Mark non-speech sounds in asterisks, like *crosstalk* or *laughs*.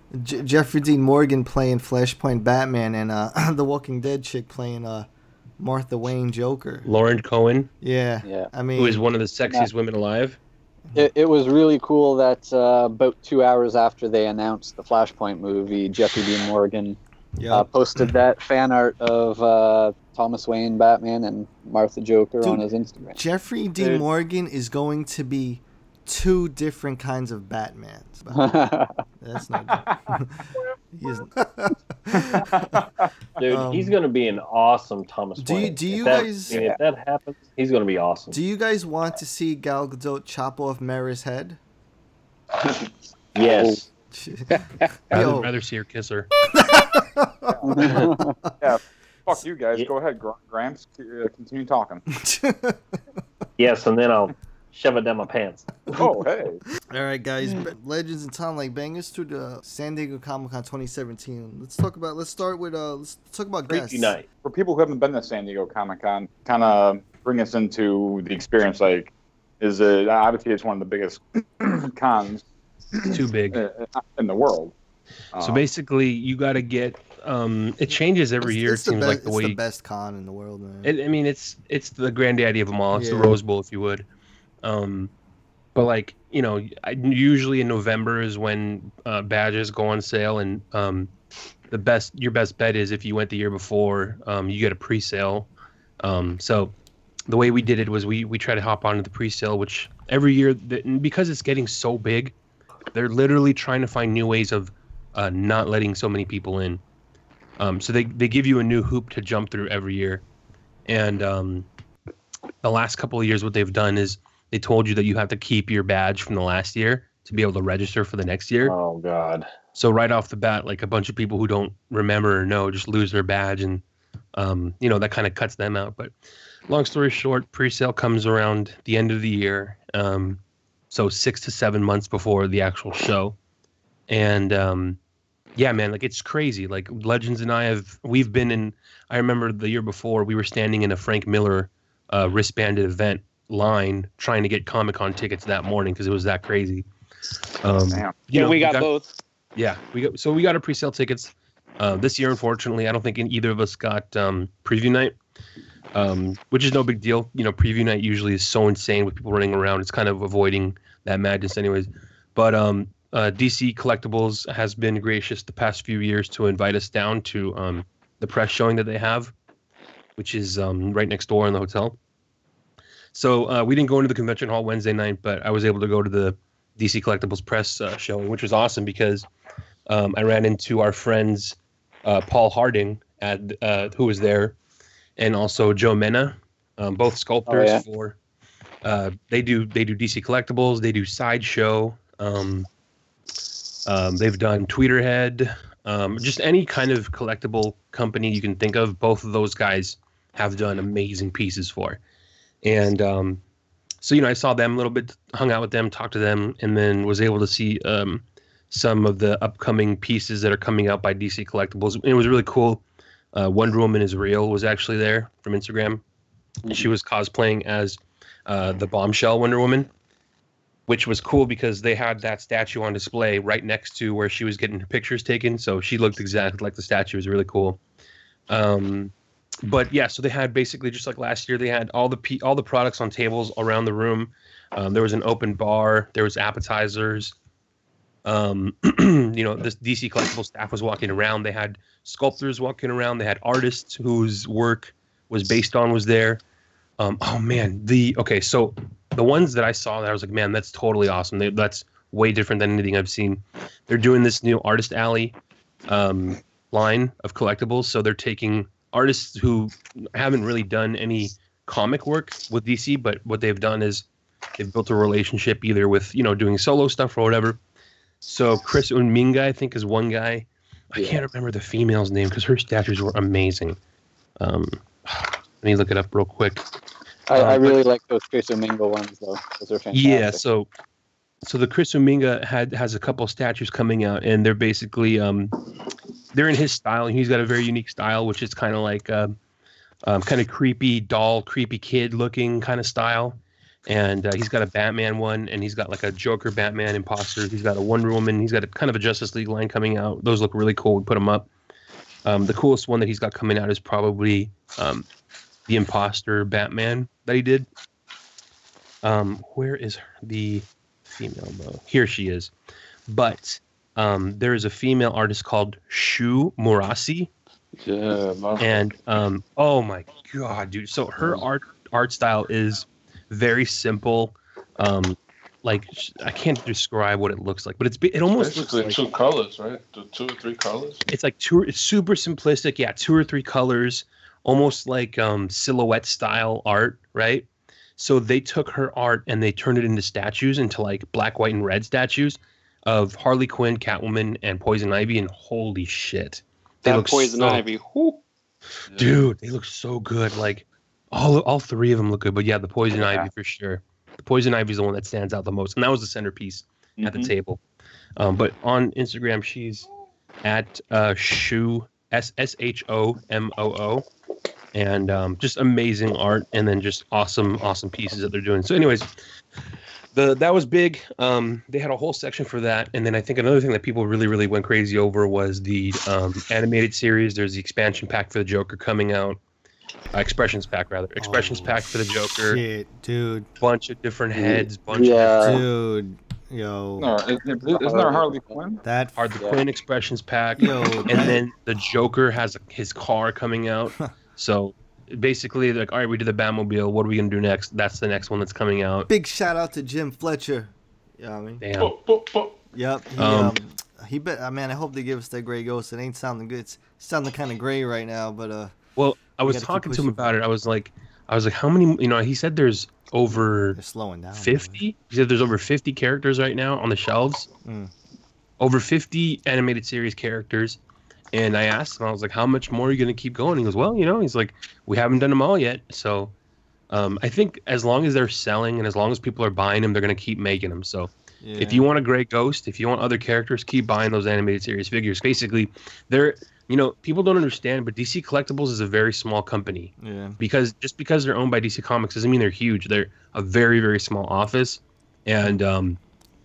J- Jeffrey Dean Morgan playing Flashpoint Batman, and uh, *clears throat* the Walking Dead chick playing uh, Martha Wayne Joker. Lauren Cohan, Yeah, Yeah. I mean, who is one of the sexiest women alive. It, it was really cool that uh, about two hours after they announced the Flashpoint movie, Jeffrey Dean Morgan yeah. uh, posted that fan art of uh, Thomas Wayne Batman and Martha Joker on his Instagram. Jeffrey Dean Dude. Morgan is going to be two different kinds of Batmans. *laughs* That's not. *laughs* he is, *laughs* Dude, Um, he's gonna be an awesome Thomas do you- Wayne. do If you that- guys- I mean, if that happens, he's gonna be awesome. do you guys want to see Gal Gadot chop off Mara's head? Yes. I'd rather see her kiss her. yeah, fuck you guys. Go ahead, Gramps. Uh, continue talking. Yes, and then I'll shove it down my pants. *laughs* Oh, hey. All right, guys. Legends and Time like bang us to the San Diego Comic Con 2017. Let's talk about. Let's start with. Uh, let's talk about guests. Night. For people who haven't been to San Diego Comic Con, kind of bring us into the experience. Like, is it obviously it's one of the biggest *clears throat* cons It's too big. in the world. So Uh, basically, you got to get. Um, it changes every It's- year. It it's the seems be- like the it's way. the best con in the world, man. It, I mean, it's it's the granddaddy of them all. It's the Rose Bowl, if you would. Um, but like you know, I, usually in November is when uh, badges go on sale, and um, the best your best bet is if you went the year before, um, you get a pre-sale. Um, so the way we did it was we we try to hop onto the pre-sale, which every year the, because it's getting so big, they're literally trying to find new ways of uh, not letting so many people in. Um, so they they give you a new hoop to jump through every year, and um, the last couple of years, what they've done is they told you that you have to keep your badge from the last year to be able to register for the next year. Oh God. So right off the bat, like a bunch of people who don't remember or know just lose their badge, and um, you know that kind of cuts them out. But long story short, pre-sale comes around the end of the year, um, so six to seven months before the actual show, and um, yeah, man, like it's crazy. Like Legends and I have we've been in. I remember the year before we were standing in a Frank Miller uh, wristbanded event line trying to get Comic Con tickets that morning because it was that crazy. Um, you Yeah, know, we got both. yeah, we got so we got our pre-sale tickets. Uh, this year, unfortunately, I don't think either of us got um, preview night, um, which is no big deal. You know, preview night usually is so insane with people running around. It's kind of avoiding that madness, anyways. But um, uh, DC Collectibles has been gracious the past few years to invite us down to um, the press showing that they have, which is um, right next door in the hotel. So uh, we didn't go into the convention hall Wednesday night, but I was able to go to the DC Collectibles press uh, showing, which was awesome because um, I ran into our friends uh, Paul Harding at uh, who was there, and also Joe Menna, um, both sculptors yeah. for. Uh, they do they do DC Collectibles. They do sideshow. Um, um, they've done Tweeterhead. Um, just any kind of collectible company you can think of. Both of those guys have done amazing pieces for, and um, so you know I saw them a little bit, hung out with them, talked to them, and then was able to see um, some of the upcoming pieces that are coming out by DC Collectibles. And it was really cool. Uh, Wonder Woman is real was actually there from Instagram. And she was cosplaying as uh, the bombshell Wonder Woman, which was cool because they had that statue on display right next to where she was getting her pictures taken. So she looked exactly like the statue. It was really cool. Um, but yeah, so they had basically just like last year, they had all the pe- all the products on tables around the room. Um, there was an open bar. There was appetizers. Um, *clears throat* you know, this DC collectible staff was walking around. They had sculptors walking around. They had artists whose work was based on was there. Um, oh man, the okay, so the ones that I saw that I was like, man, that's totally awesome. They, that's way different than anything I've seen. They're doing this new artist alley um, line of collectibles. So they're taking artists who haven't really done any comic work with DC, but what they've done is they've built a relationship either with you know doing solo stuff or whatever. So Chris Uminga, I think, is one guy. I can't remember the female's name because her statues were amazing. Um, let me look it up real quick. I, I Uh, but- really like those Chris Uminga ones though. Those are fantastic. Yeah, so so the Chris Uminga had has a couple statues coming out, and they're basically um, they're in his style. and He's got a very unique style, which is kind of like um, um, kind of creepy doll, creepy kid looking kind of style. And uh, he's got a Batman one, and he's got like a Joker Batman imposter. He's got a Wonder Woman. He's got a kind of a Justice League line coming out. Those look really cool. We put them up. Um, the coolest one that he's got coming out is probably um, the imposter Batman that he did. Um, where is the female though? Here she is. But um, there is a female artist called Sho Murase. Yeah. And um, oh my god, dude! So her art art style is very simple. Um, like I can't describe what it looks like, but it's it almost looks like two colors, right? Two or three colors. it's like two it's super simplistic yeah two or three colors almost like um silhouette style art right so they took her art and they turned it into statues into like black white and red statues of harley quinn catwoman and poison ivy and holy shit they That look poison so- ivy. whew. dude they look so good like all all three of them look good but yeah the poison ivy for sure the poison ivy is the one that stands out the most and that was the centerpiece at the Mhm. table um, but on instagram she's at uh shu s s h o m o o and um, just amazing art and then just awesome awesome pieces that they're doing so anyways the that was big. Um, they had a whole section for that. And then i think another thing that people really really went crazy over was the um, animated series. There's the expansion pack for the joker coming out. Uh, expressions pack rather. Expressions pack for the joker. Shit, dude. bunch of different heads bunch Yeah. of Dude, yo. No, is, isn't there Harley Quinn? That Harley Quinn expressions pack. Yo, and that- then the joker has his car coming out. *laughs* So basically like, all right, we did the Batmobile. What are we gonna do next? That's the next one that's coming out. Big shout out to Jim Fletcher. Yeah, I mean. Damn. Yep. He, Um, um, he bet. Uh, man, I hope they give us that gray ghost. It ain't sounding good. It's sounding kind of gray right now, but uh. Well, I was talking to him about it. I was like, I was like, how many? You know, he said there's over They're slowing down. fifty. He said there's over fifty characters right now on the shelves. Mm. Over fifty animated series characters. And I asked him, I was like, how much more are you gonna keep going? He goes, well, you know, he's like, we haven't done them all yet. So, um, I think as long as they're selling and as long as people are buying them, they're gonna keep making them. So. If you want a gray ghost, if you want other characters, keep buying those animated series figures. Basically, they're you know people don't understand, but DC Collectibles is a very small company Yeah. because just because they're owned by DC Comics doesn't mean they're huge. They're a very very small office, and um,